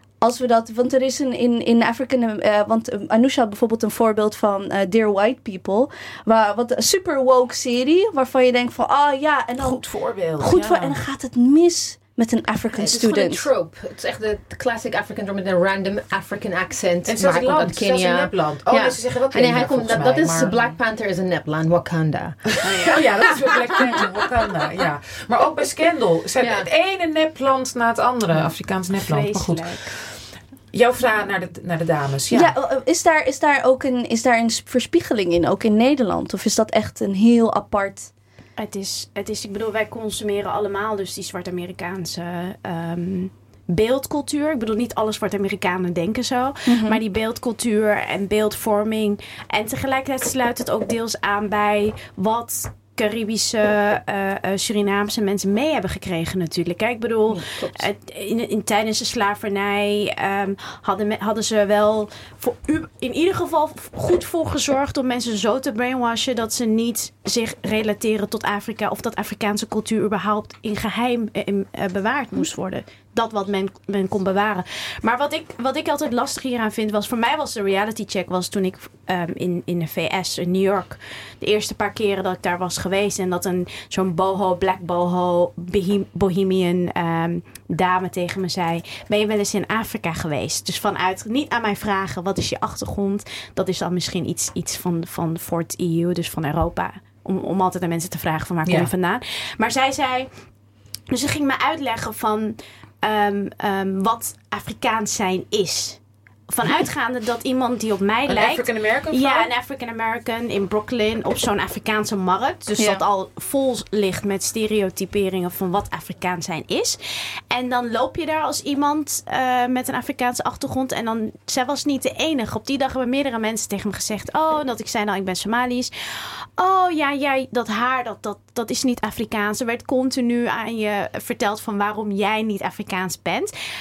Als we dat, want er is een in, in African, eh, want Anousha had bijvoorbeeld een voorbeeld van eh, Dear White People, waar wat een super woke serie, waarvan je denkt van, ah ja, en dan Goed voorbeeld. goed ja. voor, en dan gaat het mis met een African Het is gewoon een student. trope. Het is echt de de classic African drama met een random African accent. En maar hij komt uit zelfs een Kenia. nepland. Oh, Ja. nee, ze zeggen wel En nee, Kenia, hij komt, dat, dat is maar- Black Panther is een nepland, Wakanda. Oh ja, dat is Black Panther, Wakanda, ja. Maar ook bij Scandal. Zijn Ja. Het ene nepland na het andere. Afrikaans nepland. Maar goed. Jouw vraag naar de, naar de dames. Ja. Ja, eh, is, daar, is, daar ook een, is daar een verspiegeling in, ook in Nederland? Of is dat echt een heel apart... Het is, het is, ik bedoel, wij consumeren allemaal dus die zwart-Amerikaanse ehm, beeldcultuur. Ik bedoel, niet alle zwart-Amerikanen denken zo. Maar die beeldcultuur en beeldvorming. En tegelijkertijd sluit het ook deels aan bij wat Caribische, eh, eh, Surinaamse mensen mee hebben gekregen natuurlijk. Kijk, ik bedoel, in, in, tijdens de slavernij ehm, hadden, me- hadden ze wel voor u, in ieder geval goed voor gezorgd om mensen zo te brainwashen dat ze niet zich relateren tot Afrika of dat Afrikaanse cultuur überhaupt in geheim eh, in, bewaard moest worden. Dat wat men, men kon bewaren. Maar wat ik, wat ik altijd lastig hieraan vind was, voor mij was de reality check was toen ik ehm, in, in de VS, in New York, de eerste paar keren dat ik daar was geweest en dat een zo'n boho, black boho, bohem- bohemian ehm, dame tegen me zei: Ben je wel eens in Afrika geweest? Dus vanuit niet aan mij vragen: wat is je achtergrond? Dat is dan misschien iets, iets van, van het EU, dus van Europa. Om, om altijd aan mensen te vragen: van waar kom Ja. je vandaan? Maar zij zei. Dus ze ging me uitleggen van ehm, wat Afrikaans zijn is. Vanuitgaande dat iemand die op mij Een lijkt. African American Ja, een African American in Brooklyn op zo'n Afrikaanse markt. Dus Ja. dat al vol ligt met stereotyperingen van wat Afrikaans zijn is. En dan loop je daar als iemand eh, met een Afrikaanse achtergrond. En dan, zij was niet de enige. Op die dag hebben meerdere mensen tegen me gezegd: Oh, dat ik zei nou, ik ben Somalisch. Oh ja, jij, dat haar, dat, dat, dat is niet Afrikaans. Er werd continu aan je verteld van waarom jij niet Afrikaans bent.